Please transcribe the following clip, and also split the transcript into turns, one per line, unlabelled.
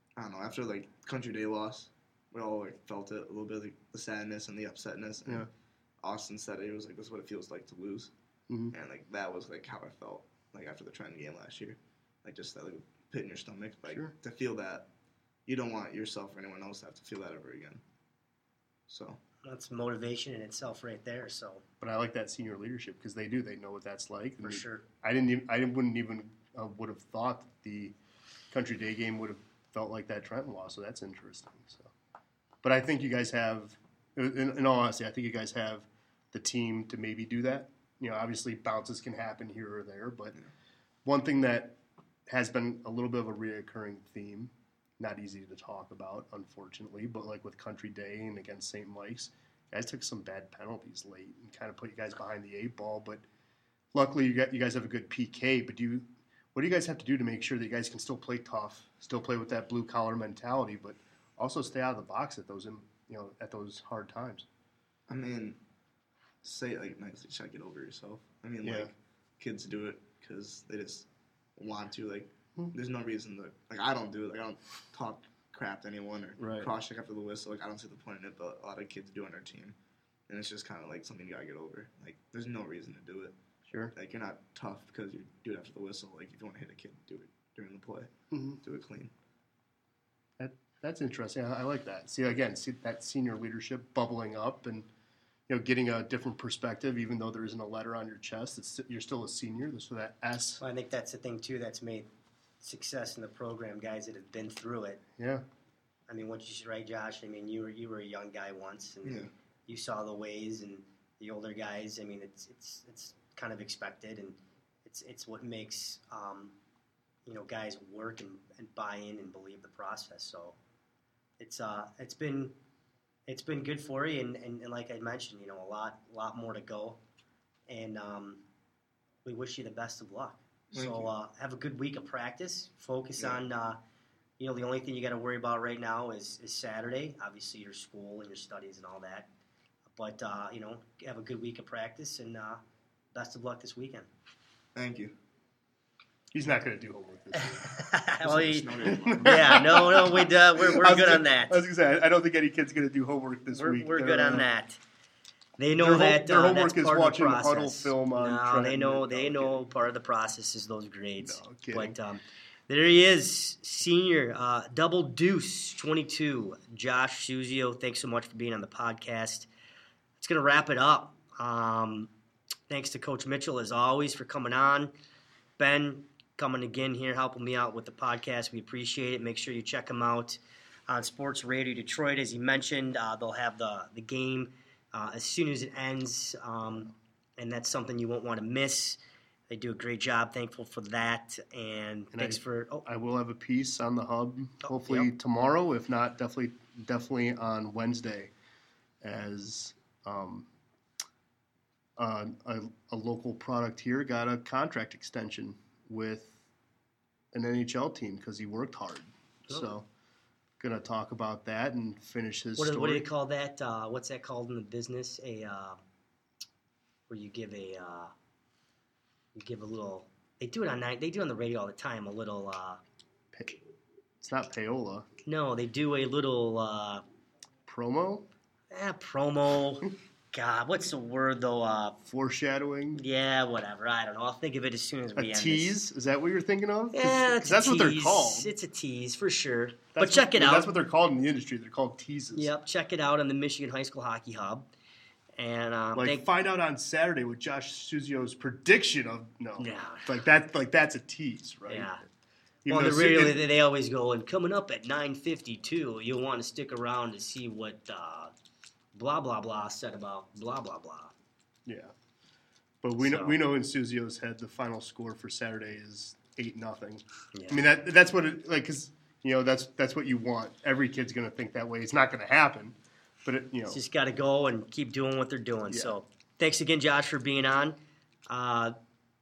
I don't know. After like Country Day loss, we all like felt it a little bit, like the sadness and the upsetness. And
Yeah.
Austin said it, it was like this is what it feels like to lose.
Mhm.
And like that was like how I felt like after the Trenton game last year. Like just that like pit in your stomach, like
Sure.
to feel that you don't want yourself or anyone else to have to feel that ever again. So
That's motivation in itself, right there. So
But I like that senior leadership because they do. They know what that's like.
for
And
sure.
I didn't. Even, I didn't, wouldn't even uh, would have thought that the Country Day game would have felt like that Trenton loss. So that's interesting. So, but I think you guys have, in, in all honesty, I think you guys have the team to maybe do that. You know, obviously bounces can happen here or there, but one thing that has been a little bit of a reoccurring theme, not easy to talk about, unfortunately, but like with Country Day and against St. Mike's, guys took some bad penalties late and kind of put you guys behind the eight ball. But luckily, you got you guys have a good PK. But do you, what do you guys have to do to make sure that you guys can still play tough, still play with that blue collar mentality, but also stay out of the box at those um, you know at those hard times?
I mean, say like nicely, to get over yourself. I mean,
Yeah.
like kids do it because they just want to. Like. There's no reason to. Like, I don't do it. Like, I don't talk crap to anyone or
Right.
cross check after the whistle. Like, I don't see the point in it, but a lot of kids do on our team, and it's just kind of like something you gotta get over. Like, there's no reason to do it.
Sure.
Like, you're not tough because you do it after the whistle. Like, if you want to hit a kid, do it during the play.
hmm
Do it clean.
That That's interesting. I, I like that. See again, see that senior leadership bubbling up and you know getting a different perspective, even though there isn't a letter on your chest. It's you're still a senior. So that S,
Well, I think that's the thing too that's made success in the program. Guys that have been through it.
yeah,
I mean, what you should right, Josh? I mean, you were you were a young guy once, and
Yeah.
you saw the ways and the older guys. I mean, it's it's it's kind of expected, and it's it's what makes um, you know guys work and, and buy in and believe the process. So it's uh it's been it's been good for you, and, and, and like I mentioned, you know, a lot lot more to go, and um, we wish you the best of luck.
Thank
so uh, have a good week of practice. Focus
Yeah.
on. Uh, you know, the only thing you got to worry about right now is, is Saturday. Obviously, your school and your studies and all that. But uh, you know, have a good week of practice and uh, best of luck this weekend.
Thank you.
he's not going to do homework this week.
Well,
Just
you-
know you're-
yeah, no, no, we uh, we're, we're good
gonna-
on that.
I was going to say, I don't think any kid's going to do homework this
We're,
week.
we're good on
uh,
that. They know
their
that
their
uh,
homework
that's
is
part
watching
of the
Huddle
process.
film on
no, they know they know part of the process is those grades.
No,
but um, there he is, senior, uh, double deuce, 22, Josh Suzio. Thanks so much for being on the podcast. It's going to wrap it up. Um, thanks to Coach Mitchell, as always, for coming on. Ben, coming again here, helping me out with the podcast. We appreciate it. Make sure you check him out on Sports Radio Detroit. As he mentioned, uh, they'll have the, the game uh, as soon as it ends, um, and that's something you won't want to miss. They do a great job. Thankful for that, and,
And
thanks
I-
for. Oh,
I will have a piece on the hub,
Oh,
hopefully
yep.
tomorrow, if not, definitely definitely on Wednesday, as um, uh, a, a local product here got a contract extension with an NHL team because he worked hard.
Oh.
So, gonna talk about that and finish his
what, do-
story.
what do you call that? Uh, what's that called in the business? A uh, where you give a uh, you give a little. They do it on night. They do it on the radio all the time. A little. Uh,
Pa- it's not payola
no, they do a little uh,
promo
eh, promo. God, what's the word though? Uh,
foreshadowing.
yeah, whatever. I don't know. I'll think of it as soon as we
A
end
tease? Is that what you're thinking of? 'Cause-
Yeah,
'cause that's
a
what they're called.
It's a tease for sure.
That's
but
what-
check it out.
That's what they're called in the industry. They're called teases.
Yep, check it out on the Michigan High School Hockey Hub. And um,
Like
thank-
find out on Saturday with Josh Suzio's prediction of no.
Yeah.
Like that. Like that's a tease, right?
yeah.
Even
well,
Su- it-
they, they always go and coming up at 9:52. You'll want to stick around to see what uh, blah blah blah said about blah blah blah.
yeah. But we know we know in Suzio's head the final score for Saturday is eight nothing.
Yeah.
I mean that that's what it like because you know that's that's what you want. Every kid's gonna think that way. It's not gonna happen, but it, you know
Just got to go and keep doing what they're doing.
Yeah.
So thanks again, Josh, for being on. Uh,